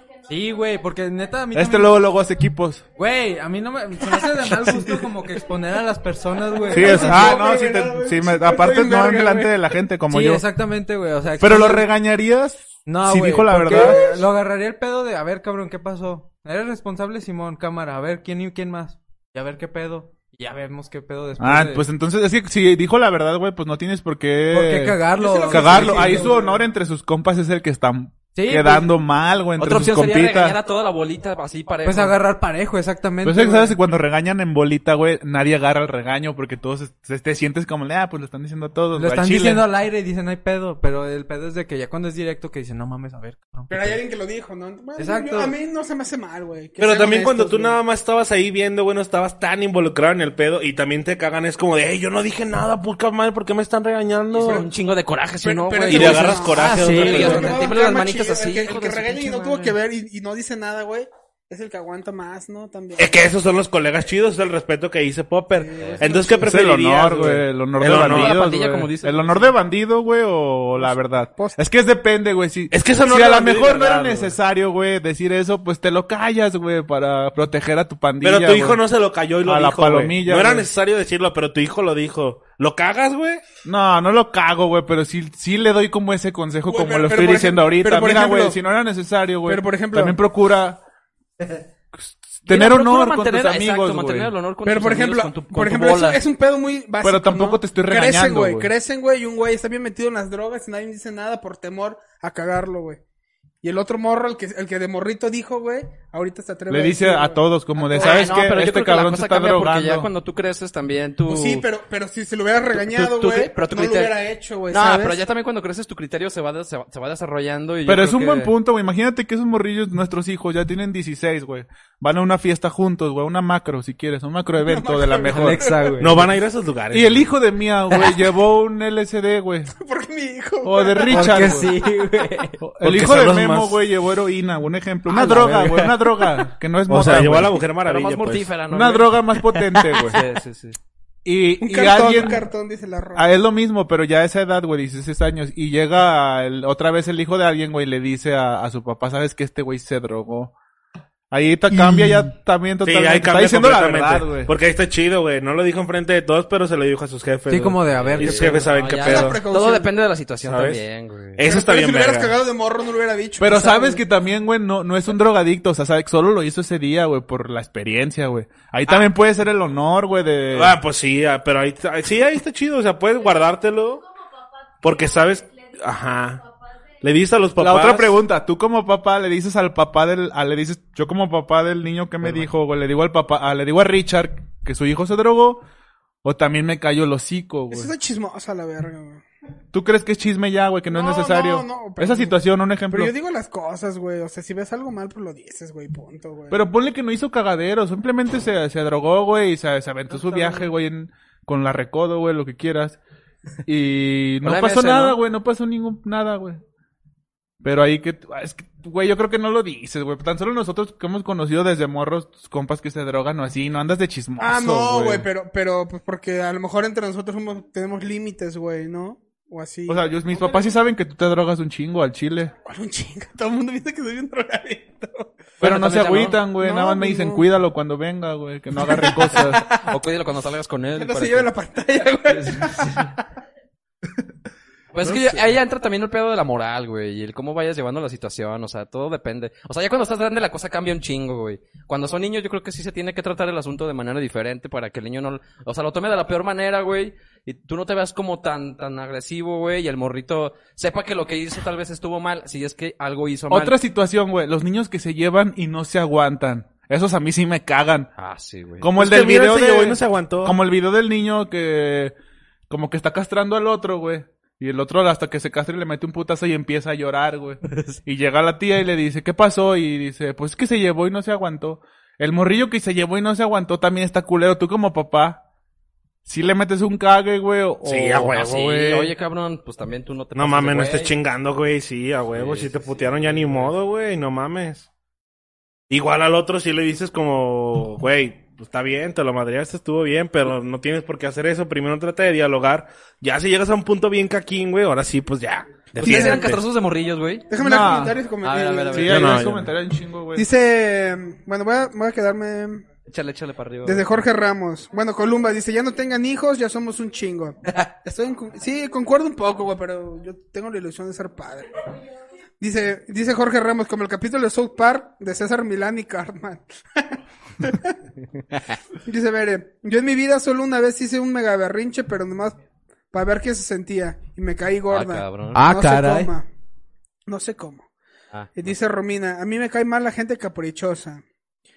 Sí, güey, porque neta a mí este también- luego luego hace equipos. Güey, a mí no me, se me hace de mal gusto como que exponer a las personas, güey. Sí, es, ah, güey, no, sí, no, te, güey, sí me, estoy aparte bien no verga, delante güey. de la gente como Sí, yo. exactamente, güey, o sea. Pero lo exponer- regañarías No, si güey, dijo la porque verdad. Lo agarraría el pedo de, a ver, cabrón, ¿qué pasó? Eres responsable, Simón, cámara, a ver, ¿quién y quién más? Y a ver qué pedo. Y ya vemos qué pedo después. Ah, de- pues entonces, es que si dijo la verdad, güey, pues no tienes por qué... ¿Por qué cagarlo? Yo se lo- Cagarlo. Sí, sí, Ahí sí, su güey. honor entre sus compas es el que está Sí, quedando mal, güey, entre Otra sus opción sería regañar compitas. a toda la bolita así para. Pues, pues agarrar parejo, exactamente. Pues es que güey. sabes que cuando regañan en bolita, güey, nadie agarra el regaño porque todos se- se- te sientes como, ah, pues lo están diciendo a todos. Lo güey, están al chile". diciendo al aire y dicen, hay pedo. Pero el pedo es de que ya cuando es directo que dicen, no mames, a ver, cabrón. Pero hay alguien que lo dijo, ¿no? Bueno, Exacto. yo- a mí no se me hace mal, güey. que Pero sean también cuando tú honestos, nada güey. más estabas ahí viendo, güey, no estabas tan involucrado en el pedo y también te cagan, es como de, hey, yo no dije nada, puta madre, ¿por qué me están regañando? un chingo de coraje, si Pero- no, pero güey. es que Y le güey, agarras no. coraje. Ah, sí, otra güey, vez, El hasta que güey. va a te tiemblan quedar las más manitas chido, así, El que, el hijo que de su regaña y pinche no tuvo madre. que ver y, y no dice nada, güey. Es el que aguanta más, ¿no? También. Es que esos son los colegas chidos, es el respeto que dice Popper. Entonces, ¿qué Es el preferirías? honor, güey. El honor El de honor. La bandidos, pandilla, güey. como Pues, dice. El honor de bandido, güey, o la verdad. Post. Es que es depende, güey. Si, Es que es honor si de a lo bandido y mejor no verdad, era güey. necesario, güey, decir eso, pues te lo callas, güey, para proteger a tu pandilla. Pero tu hijo güey. no se lo cayó y lo A la dijo, güey. palomilla, No era güey. necesario decirlo, pero tu hijo lo dijo. ¿Lo cagas, güey? No, no lo cago, güey, pero sí, sí le doy como ese consejo Güey, como pero- lo pero estoy por diciendo ejem- ahorita. pero por Mira, güey, ejemplo- si no era necesario, güey. pero por ejemplo- También procura Mira, tener procura honor con mantener- tus amigos, Exacto, güey. mantener el honor con Pero tus por amigos, ejemplo, con tu- con por tu ejemplo es, bola. es un pedo muy básico. Pero tampoco ¿no? te estoy Crecen, regañando, güey. güey. Crecen, güey, y un güey está bien metido en las drogas y nadie dice nada por temor a cagarlo, güey. Y el otro morro, el que, el que de morrito dijo, güey, ahorita se atreve Le a dice decir, a güey. todos como de, Ah, ¿sabes no, qué? pero yo Este creo que la cabrón cosa se está cambia Porque ya drogando. cuando tú creces también tú... Pues sí, pero, pero si se lo hubiera regañado, tú- güey, pero tu no lo criterio- hubiera hecho, güey, No, pues, ¿sabes? pero ya también cuando creces tu criterio se va, de- se va, se va desarrollando y yo Pero es creo un que- buen punto, güey. Imagínate que esos morrillos, nuestros hijos, ya tienen 16, güey. Van a una fiesta juntos, güey. Una macro, si quieres. Un macro evento de la mejor. Alexa, güey. No van a ir a esos lugares. Y el hijo de mía, güey, llevó un LSD, güey. Porque mi hijo... O de Richard, Porque güey. sí, güey. El Porque hijo de son los Memo, más- güey, llevó heroína, güey, un ejemplo. A Una la droga, verga. güey, una droga. Que no es O mota, sea, llevó a güey. la mujer Pero maravilla, más pues. mortífera, ¿no? Una güey? droga más potente, güey. Sí, sí, sí. Y, Un y cartón, alguien... un cartón, dice la ropa. Ah, es lo mismo, pero ya a esa edad, güey, 16 años. Y llega el- otra vez el hijo de alguien, güey, y le dice a, a su papá, ¿sabes que Este güey se drogó. Ahí ta- cambia ya también Sí, totalmente. ahí está cambia diciendo la completamente. verdad, güey. Porque ahí está chido, güey. No lo dijo enfrente de todos, pero se lo dijo a sus jefes. Sí, güey. como de, a ver, Y qué sus jefes saben No, qué ya- pedo. Pre- precaución. Todo depende de la situación ¿Sabes? también, güey. Eso está Pero bien, si hubieras verga. cagado de morro, no lo hubiera dicho. pues, Pero güey, sabes que también, güey, no, no es un drogadicto. O sea, sabe que solo lo hizo ese día, güey, por la experiencia, güey. Ahí también puede ser el honor, güey, de... Ah, pues sí, ah, pero ahí, está- sí, ahí está chido. O sea, puedes guardártelo. Porque sabes. Ajá. Le dices a los papás. La otra pregunta, tú como papá le dices al papá del, ah, le dices, yo como papá del niño que me dijo, güey, le digo al papá, ah, le digo a Richard que su hijo se drogó, o también me cayó el hocico, güey. Eso está chismosa la verga, güey. ¿Tú crees que es chisme ya, güey, que no, No, es necesario? no, no, pero- Esa situación, un ejemplo. Pero Pero, yo digo las cosas, güey. O sea, si ves algo mal, pues lo dices, güey, punto, güey. ponle que no hizo cagadero, simplemente se, se drogó, güey, y se, se aventó su viaje, güey, en- con la recodo, güey, lo que quieras. Y no Con la pasó MS, nada, ¿no? güey, no pasó ningún, nada, güey. Pero ahí que, ah, es que, güey, yo creo que no lo dices, güey. Tan solo nosotros que hemos conocido desde morros, tus compas que se drogan o así, no andas de chismoso, Ah, no, güey, pero, pero, pues porque a lo mejor entre nosotros somos- tenemos límites, güey, ¿no? O así. O sea, yo- mis papás sí saben que tú te drogas un chingo al chile. ¿Cuál un chingo? Todo el mundo dice que soy un drogadicto. Pero Bueno, no también ya se no. agüitan, güey. No, Nada más me pues dicen, no. cuídalo cuando venga, güey. Que no agarre cosas. O cuídalo cuando salgas con él. Que no para se que- lleve la pantalla, güey. Pues es que ya- ahí ya entra también el pedo de la moral, güey, y el cómo vayas llevando la situación, o sea, todo depende. O sea, ya cuando estás grande la cosa cambia un chingo, güey. Cuando son niños yo creo que sí se tiene que tratar el asunto de manera diferente para que el niño no, o sea, lo tome de la peor manera, güey, y tú no te veas como tan, tan agresivo, güey, y el morrito sepa que lo que hizo tal vez estuvo mal, si es que algo hizo mal. Otra situación, güey. Los niños que se llevan y no se aguantan. Esos a mí sí me cagan. Ah, sí, güey. Como Es el que del mira, video este de... llegó y no se aguantó. Como el video del niño que... Como que está castrando al otro, güey. Y el otro hasta que se castra y le mete un putazo y empieza a llorar, güey. Y llega la tía y le dice, ¿qué pasó? Y dice, pues es que se llevó y no se aguantó. El morrillo que se llevó y no se aguantó también está culero. Tú como papá, si le metes un cague, güey, o... Sí, a huevo, Ah, sí, güey. oye, cabrón, pues también tú no te No pases de mames, no güey. estés chingando, güey. Sí, a huevo. Sí, si te sí, putearon sí, ya ni güey. modo, güey. No mames. Igual al otro sí le dices como, güey, pues está bien, te lo madreaste, estuvo bien, pero no tienes por qué hacer eso. Primero trata de dialogar. Ya si llegas a un punto bien caquín, güey, ahora sí, pues ya. Ustedes eran defiéndete. castrazos de morrillos, güey. Déjame leer No. comentarios. como- A ver, a ver, a ver. Sí, No, ahí no, no, yo no. comentario un chingo, güey. Dice, bueno, voy a, voy a quedarme Échale, échale para arriba. desde güey. Jorge Ramos. Bueno, Columba dice, ya no tengan hijos, ya somos un chingo. Estoy en con- sí, concuerdo un poco, güey, pero yo tengo la ilusión de ser padre. Dice, dice Jorge Ramos, como el capítulo de South Park de César Milán y Cartman. dice, Bere, yo en mi vida solo una vez hice un mega berrinche, pero nomás para ver qué se sentía. Y me caí Ah, gorda. cabrón. Ah, no caray. Se coma. No sé cómo. Ah, Y Dice Romina, a mí me cae mal la gente caprichosa.